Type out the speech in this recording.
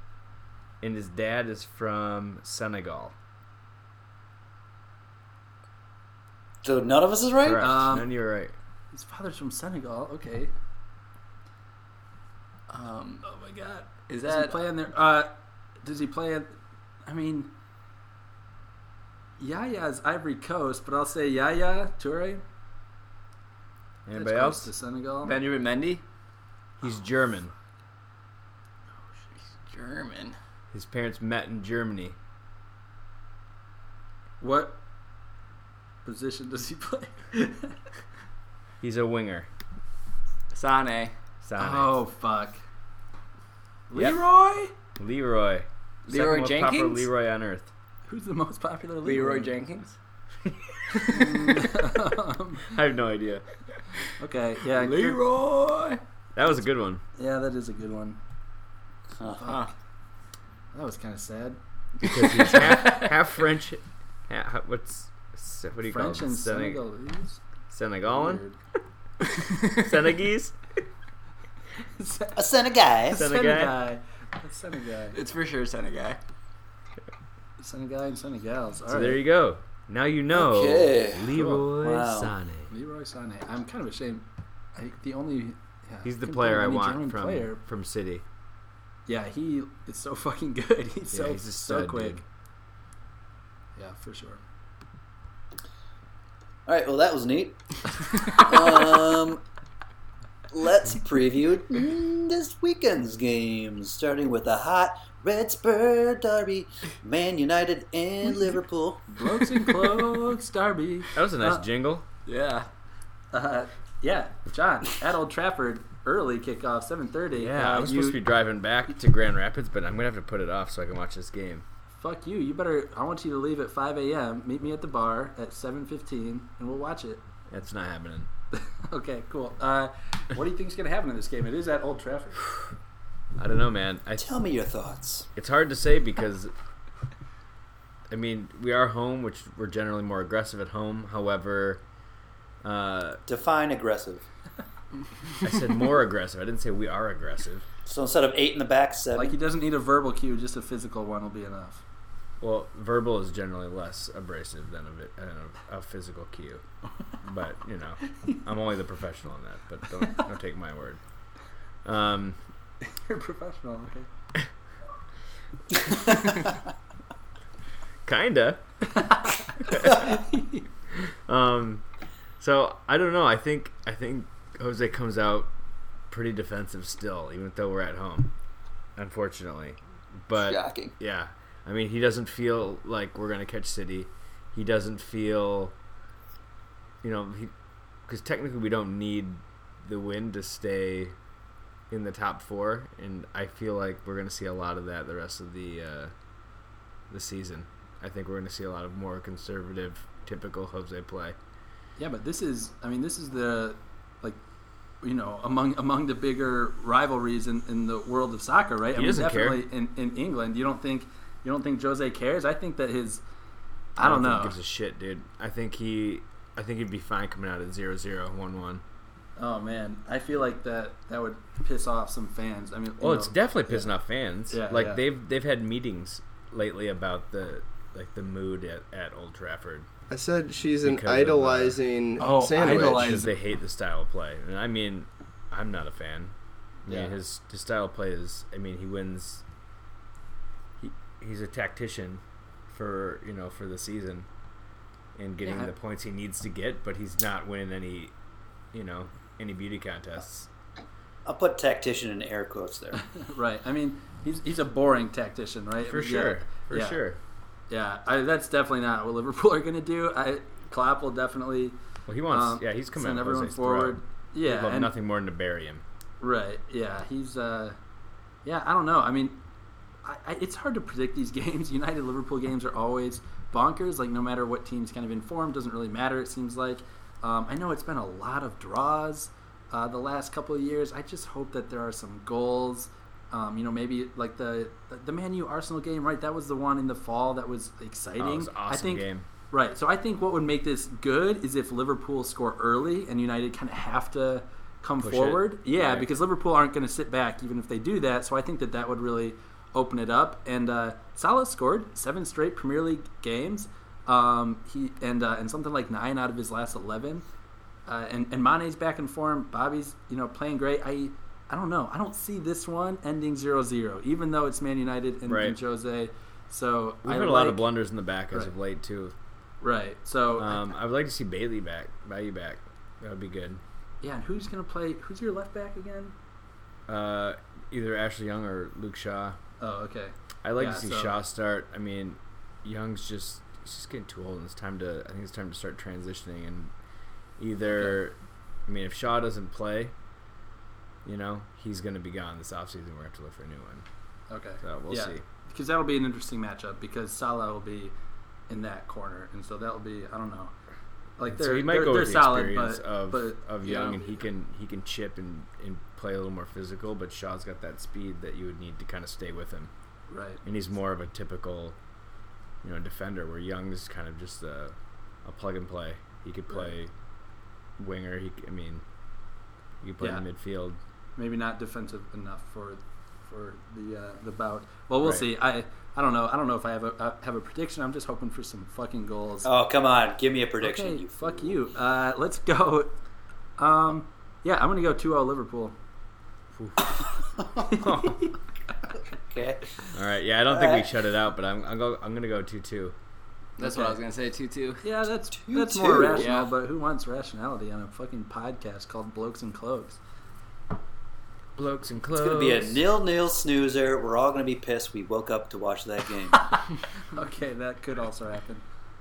and his dad is from Senegal. So none of us is right. Correct. Um, None of you are right. His father's from Senegal. Okay. Um, Oh my god. is Does he that play in there? Uh, does he play? In, I mean, Yaya's Ivory Coast, but I'll say Yaya Toure. that's Anybody close to else? Senegal? Benjamin Mendy? He's German. He's German. His parents met in Germany. What position does he play? He's a winger. Sane. Sonic. oh fuck, Yep. Leroy. Leroy. Second Leroy most popular Jenkins? Leroy on earth. Who's the most popular? Leroy Jenkins? um, I have no idea. okay, yeah, good- Leroy! That was a good one. Yeah, that is a good one. Huh. That was kind of sad. Because he's half, half French. ha- what's what do you French call it? and Seneg- Senegalese. Senegalan? Weird. Senegalese? Se- A son of guys. Senegal? Senegal. Senegal. It's for sure Senegal. Senegal and Senegals. All So right. there you go. Now you know Okay. Leroy Cool. Wow. Sané. Leroy Sané. I'm kind of ashamed. I, the only yeah, He's the couldn't player think I of any want German from player. from City. Yeah, he is so fucking good. He's Yeah, so he's a so stud, quick. dude. Yeah, for sure. All right, well, that was neat. um, let's preview mm, this weekend's games, starting with a hot Red Spur derby, Man United and Liverpool. Blokes and cloaks, Darby. That was a nice Uh, jingle. Yeah. Uh, yeah, John at Old Trafford, early kickoff, seven thirty. Yeah, uh, I was supposed you- to be driving back to Grand Rapids, but I'm gonna have to put it off so I can watch this game. Fuck you. You better. I want you to leave at 5 a.m. Meet me at the bar at 7:15, and we'll watch it. That's not happening. okay, cool. Uh, what do you think's gonna happen in this game? It is at Old Trafford. I don't know, man. I, Tell me your thoughts. it's hard to say because, I mean, we are home, which we're generally more aggressive at home. However, uh, Define aggressive. I said more aggressive. I didn't say we are aggressive. So instead of eight in the back, seven. Like he doesn't need a verbal cue; just a physical one will be enough. Well, verbal is generally less abrasive than a, vi- than a, a physical cue. But, you know, I'm only the professional in that, but don't, don't take my word. Um, You're professional, okay? kinda. um, so I don't know. I think I think Jose comes out pretty defensive still, even though we're at home. Unfortunately, but Shocking. yeah, I mean he doesn't feel like we're gonna catch City. He doesn't feel, you know, because technically we don't need the win to stay in the top four, and I feel like we're gonna see a lot of that the rest of the uh, the season. I think we're gonna see a lot of more conservative, typical Jose play. Yeah, but this is—I mean, this is the like, you know, among among the bigger rivalries in, in the world of soccer, right? I mean, doesn't care. definitely in in England, you don't think you don't think Jose cares. I think that his—I don't, think know. he gives a shit, dude. I think he, I think he'd be fine coming out at zero zero one one. Oh man, I feel like that that would piss off some fans. I mean, you Well, Oh, it's know, definitely pissing off fans. Um, Yeah, like yeah. they've they've had meetings lately about the like the mood at, at Old Trafford I said she's an Because of, uh, idolizing Oh, sandwich. idolize- because they hate the style of play. And I mean, I'm not a fan. I mean, Yeah. his his style of play is. I mean, he wins. He he's a tactician for you know for the season and getting Yeah. the points he needs to get, but he's not winning any you know any beauty contests. I'll put tactician in air quotes there. right. I mean, he's he's a boring tactician, right? For Uh, Yeah, sure, for yeah, sure. Yeah, I, that's definitely not what Liverpool are going to do. I Klopp will definitely Well, he wants. um, yeah, he's coming send out everyone Jose's forward. throat. He'd Yeah, love and, nothing more than to bury him. right. Yeah, he's. Uh, yeah, I don't know. I mean, I, I, it's hard to predict these games. United Liverpool games are always bonkers. Like no matter what team's kind of in form, doesn't really matter. It seems like. Um, I know it's been a lot of draws uh, the last couple of years. I just hope that there are some goals. Um, you know, maybe like the the Man U Arsenal game, right? That was the one in the fall that was exciting. Oh, it was an I awesome think game. Right. So I think what would make this good is if Liverpool score early and United kind of have to come Push it. forward. Yeah, Right. because Liverpool aren't going to sit back even if they do that. So I think that that would really open it up. And uh, Salah scored seven straight Premier League games. Um, he and uh, and something like nine out of his last eleven. Uh, and and Mane's back in form. Bobby's you know playing great. I I don't know. I don't see this one ending 0-0, even though it's Man United and, Right. and Jose. So We've I had a lot of like- blunders in the back as Right. of late too. Right. So I- Um, I would like to see Bailey back, Bailey back. That would be good. yeah, and who's gonna play? Who's your left back again? Uh, either Ashley Young or Luke Shaw. Oh, okay. I like Yeah, to see so- Shaw start. I mean, Young's just he's just getting too old, and it's time to. I think it's time to start transitioning. And either, I mean, if Shaw doesn't play, you know, he's going to be gone this offseason. We're going to have to look for a new one. Okay. So we'll yeah. see. Because that'll be an interesting matchup because Salah will be in that corner, and so that'll be I don't know. Like And they're so he might they're, go they're with the solid, experience but of but, of you Young, know, and he can he can chip and, and play a little more physical. But Shaw's got that speed that you would need to kind of stay with him, right. and he's more of a typical, you know, defender. Where Young's kind of just a, a plug and play. He could play winger. He, c- I mean, he could play in Yeah. the midfield. maybe not defensive enough for for the uh, the bout. Well, we'll Right. see. I I don't know. I don't know if I have a I have a prediction. I'm just hoping for some fucking goals. Uh, Oh, come on. Give me a prediction. okay, you fuck fool. you. Uh, let's go. Um, yeah, I'm gonna go 2-0 Liverpool. Okay. All right, yeah, I don't think we Alright. shut it out, but I'm I'm, go, I'm gonna go two two. That's what I was gonna say. Two two. Yeah, that's Two- that's two, more rational. yeah. But who wants rationality on a fucking podcast called Blokes and Cloaks? Blokes and clothes. It's going to be a nil nil snoozer. We're all going to be pissed we woke up to watch that game. Okay, that could also happen.